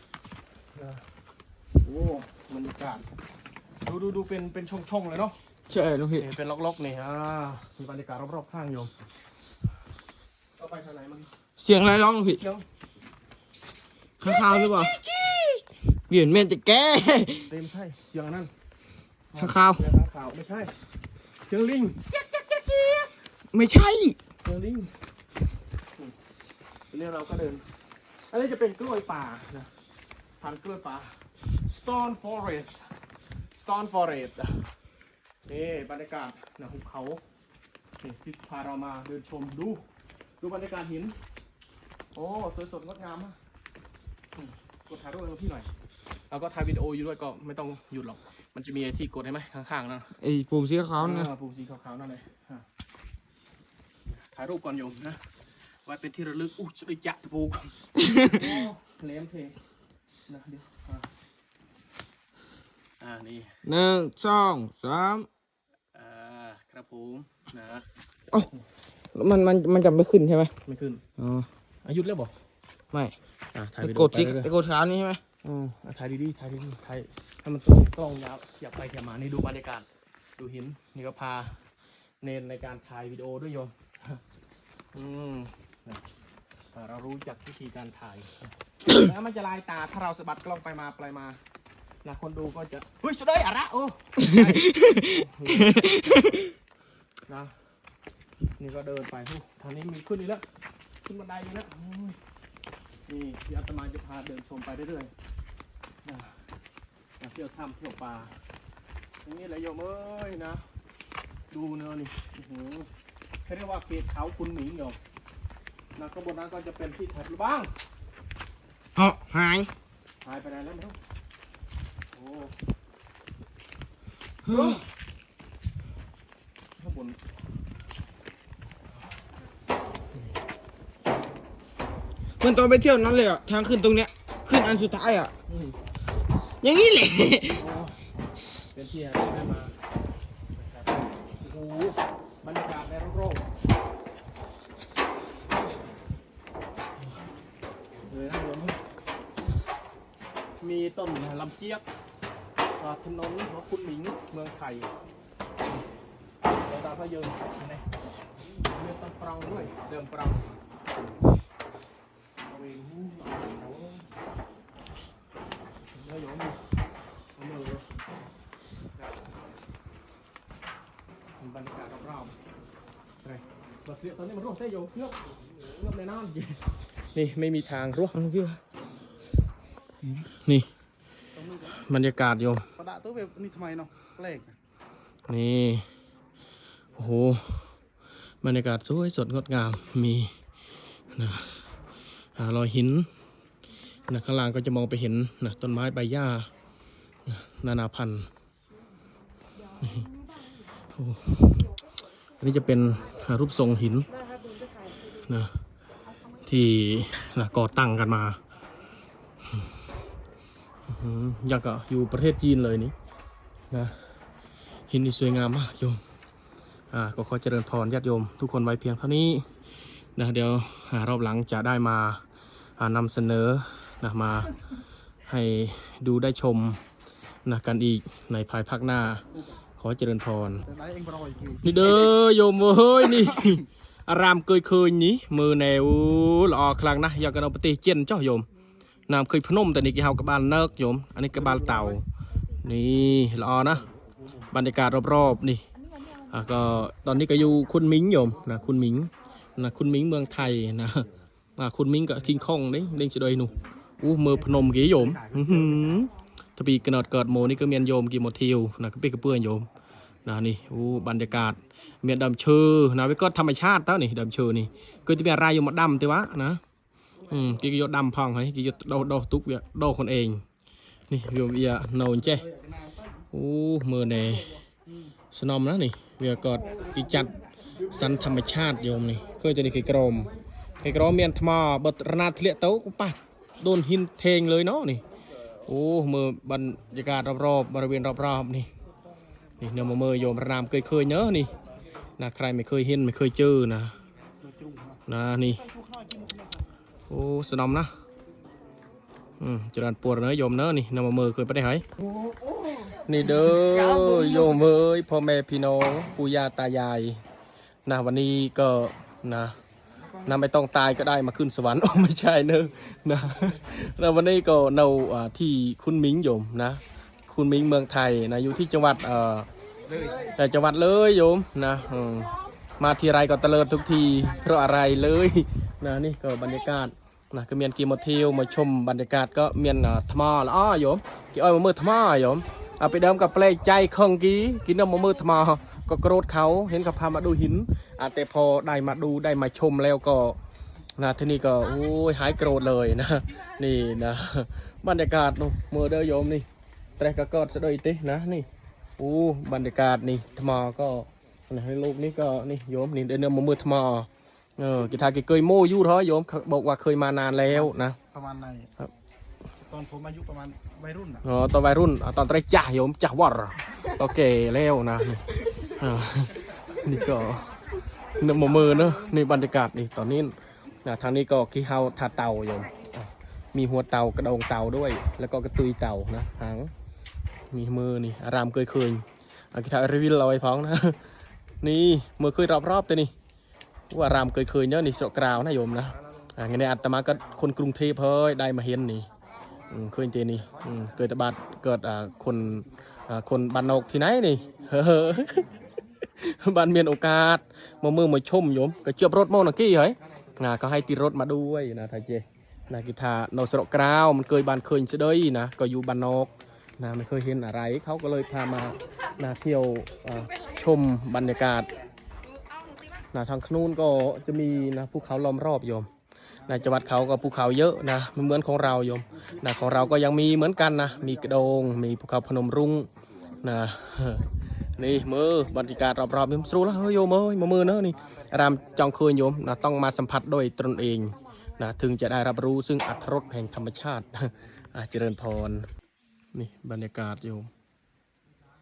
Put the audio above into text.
โอ้บรรยากาศ ดูดูดูเป็นเป็นช่องๆเลยเนาะใช่ลูกพี่นี่เป็นล็อกๆนี่อ่ามีบรรยากาศรอบๆข้างโยมก็ไปทางไหนมันเสียงอะไรร้องลูกพี่เชียวข้างคาวหรือเปล่าเบี่ยนเม่นจะแก้เต็มใช่เสียงอันนั้นข้างคาวเสียงข้างข่าวไม่ใช่เสียงลิงไม่ใช่เสียงลิงอืมทีนี้เราก็เดิน อันนี้จะเป็นกล้วยป่านะพันธุ์กล้วยป่า Stone Forest Stone Forest อะนี่บรรยากาศนะหุบเขานี่ที่พาเรามาเดินชมดู ดูบรรยากาศหิน โอ้สวยสดงดงามมากอืมกดถ่ายรูปให้พี่หน่อยเราก็ถ่ายวิดีโออยู่ด้วยก็ไม่ต้องหยุดหรอก มันจะมีไอ้ที่กดให้ไหมข้างๆนั่นไอ้ปุ่มสีขาวนะอ่าปุ่มสีขาวๆนั่นเลยอะถ่ายรูปก่อนโยมนะ ไว้เป็นที่ระลึก อู้สุดยะตะปูโอ้เล้มเทนะเดี๋ยว อะอ่านี่หนึ่งสองสามอ่าครับผมนะมันมันมันจะไม่ขึ้นใช่ไหมไม่ขึ้นอ๋ออายุดแล้วบอกไม่อ่าถ่ายไอ้วิดีกโอดสีไปเรื่อยไอ้กดขาวนี่ใช่ไหมๆอืมอะถ่ายดีๆถ่ายดีๆถ่ายให้มันตรงกล้องยาวขยับไปขยับมานี่ดูบรรยากาศดูหินนี่ก็พาเนนในการถ่ายวิดีโอด้วยโยมอืมนะอ่าเรารู้จักวิธีการถ่าย แล้วมันจะลายตาถ้าเราสะบัดกล้องไปมาไปมา นะคนดูก็จะเฮ้ยสุดเลยอะระโอ้นะนี่ก็เดินไปโอ้ทางนี้มีขึ้นอีกแล้วขึ้นบันไดอีกแล้วโอ้ยนี่ที่อาตมาจะพาเดินชมไปเรื่อยๆนะนะเที่ยวถ้ำเที่ยวป่าอย่างนี้แหละโยมเอ้ยนะ ดูเนอะนี่โอ้โหเขาเรียกว่าเขตเขาคุณหมิงโยมนะก็บนนั้นก็จะเป็นที่ถ่ายรูปบ้างเหาะหายหายไปไหนแล้วไม่รู้โอ้เฮ้ย ข้างบนเหมันตอนไปเที่ยวนั้นเลยอะ ทางขึ้นตรงเนี้ย ขึ้นอันสุดท้ายอะ อืมอย่างนี้เลยโอ้เป็นที่อะไรได้มานะครับโอ้โหบรรยากาศในร่มๆเลยนะโยมมีต้นลำเจี๊ยบ ถนนของคุณหมิงเมืองไทยเดี๋ยวตาพระเยินนี่เดินต้นปรองด้วยเดิมปรองเอาเองเอาเนื้อโยมเอามือเลยบรรยากาศรอบๆอะไรบัดเสียตอนนี้มันร่วงเต้โยมเงือบเงือบในน้ำนี่ไม่มีทางร่วงพี่วะนี่บรรยากาศโยม ตัวแบบนี่ทำไมเนาะแปลกนี่โอ้โหบรรยากาศสวยสดงดงามมีนะอ่ารอยหินนะข้างล่างก็จะมองไปเห็นนะต้นไม้ใบหญ้านะนานาพันธุ์นี่โอ้อันนี้จะเป็นรูปทรงหินนะที่นะก่อตั้งกันมา อยากกับอยู่ประเทศจีนเลยนี่นะหินนี่สวยงามมากโยมอ่าก็ขอเจริญพรญาติโยม ทุกคนไว้เพียงเท่านี้นะเดี๋ยวอรอบหลังจะได้มาอ่านำเสนอนะมาให้ดูได้ชมนะกันอีกในภายภาคหน้า ขอเจริญพร นี่เด้อโยมเอ้ยนี่ อารามเคยเคยนี่มือแนวละออคลังนะอยากกันเอาปฏิเจียนเจ้าโยม น้ำเคยพนมแต่นี่กี่เฮากระบาลเนิกโยม อันนี้กระบาลเต่า นี่ละอนะ บรรยากาศรอบๆนี่ก็ตอนนี้ก็อยู่คุณมิงโยมนะคุณมิงนะคุณมิงเมืองไทยนะคุณมิงกับคิงคองนี่เด้งจะด้วยหนูอู้มือพนมกี่โยมอื้อหือทบีกระนอดเกิดโมนี่ก็เมียนโยมกี่โมทิวนะก็เปีกระเปื้อนโยมนะนี่อู้บรรยากาศเมียนดำเชือนะไว้ก็ธรรมชาติเท่านี่ดำเชือนี่ก็จะมีอะไรอยู่มาดำแต่วะนะ គេយកដាំផងហើយគេយកដោះដោះទុកវាដោះខ្លួនឯងនេះវាវាណូនចេះអូមើលណែស្នំណានេះវាក៏គេចាត់សន្តិធម្មឆាតយោមនេះឃើញតែនេះគេក្រមគេក្រមមានថ្មបើណាធ្លាក់ទៅប៉ះដូនហ៊ានថេងលើណោនេះអូមើលបនយការរອບៗបរិវេណរອບៗនេះនេះនៅមកមើលយោមរាមគេឃើញណោនេះណាក្រៃមិនឃើញហ៊ានមិនឃើញជើណាណានេះ โอ้โอ้มือบรรยากาศรอบๆบริเวณรอบๆนี่นี่เนื้อมาเมอโยมพระอะนี่นะใครไม่เจอนะนะนี่โอ้สนมนะอืมจรันปวดเนื้อโยมเนื้อนี่นื้อมาเมอเคยไปได้ไหมนี่เด้อโยมเอ้ยพ่อแม่พี่น้องปู่ย่าตายายนะวันนี้ก็นะนะไม่ต้องตายก็ได้มาขึ้นสวรรค์โอ้ไม่ใช่เนอะนะแล้ววันนี้ก็เราอ่าที่คุณมิงโยมนะ คุณมิงเมืองไทยนะอยู่ที่จังหวัดเอ่อจังหวัดเลยโยมนะอื มาทีไรก็เตลิดทุกที เพราะอะไรเลยนะนี่ก็บรรยากาศนะก็เมียนกีมาเที่ยวมาชมบรรยากาศก็เมียนอ่าธมาละอ้อโยมกี่อ้อยมามือธมาโยมเอาไปเดิมกับเปลกใจคงกี้กินน้ำมามือธมาก็โกรธเขาเห็นกับพามาดูหินอาแต่พอได้มาดูได้มาชมแล้วก็นะที่นี่ก็โอ้ยหายโกรธเลยนะ นี่นะบรรยากาศนู่มือเด้อโยมนี่แตรกะกอดสะดอยตินะนี่โอ้บรรยากาศนี่ทมอก็ นะให้ลูกนี่ก็นี่โยมนี่เดินเนื้อมือมือทมอเออกีทากีเคยโม่อยู่เถอะโยมเขาบอกว่าเคยมานานแล้วนะประมาณไหนครับตอนผมอายุประมาณวัยรุ่นอะอ๋อตอนวัยรุ่นอะตอนตอนจ่าโยมจ่าวรโอเคแล้วนะนี่อ่านี่ก็เนื้อมือเนอะนี่บรรยากาศนี่ตอนนี้นะทางนี้ก็ขี้เฮาทาเตาโยมอะมีหัวเตากระโดงเตาด้วย แล้วก็กระตุยเตานะหางมีมือนี่อารามเคยเคยอากิทารีวิลเอาไว้พ้องนะ นี่มือเคยรอบๆตัวนี่ว่ารามเคยเคยเนาะนี่สระกราวนะโยมนะอ่างั้นในอัตมาก็คนกรุงเทพเฮ้ยได้มาเห็นนี่เคยเจนี่เกิดแต่บาดเกิดอ่าคนอ่าคนบ้านนอกที่ไหนนี่เฮ้อบ้านเมียนโอกาสมามือมาชมโยมก็เจียบรถโมนักกี้เหรองาก็ให้ตีรถมาด้วยนะทายเจนากิทาโนสระกราวมันเคยบ้านเคยเฉยนะก็อยู่บ้านนอก นะไม่เคยเห็นอะไรเขาก็เลยพามานะเที่ยวชมบรรยากาศนะทางนู้นก็จะมีนะภูเขาล้อมรอบโยมในจังหวัดเขาก็ภูเขาเยอะนะไม่เหมือนของเราโยมนะของเราก็ยังมีเหมือนกันนะมีกระโดง มีภูเขาพนมรุ้งนะนี่มือบรรยากาศรอบๆนี่มันสรู้แล้วเฮ้ยโยมเอ้ยมามือเนอะนี่รามจองเคยโยมนะต้องมาสัมผัสด้วยตนเองนะถึงจะได้รับรู้ซึ่งอัตรสแห่งธรรมชาติอะเจริญพร นี่บรรยากาศโยม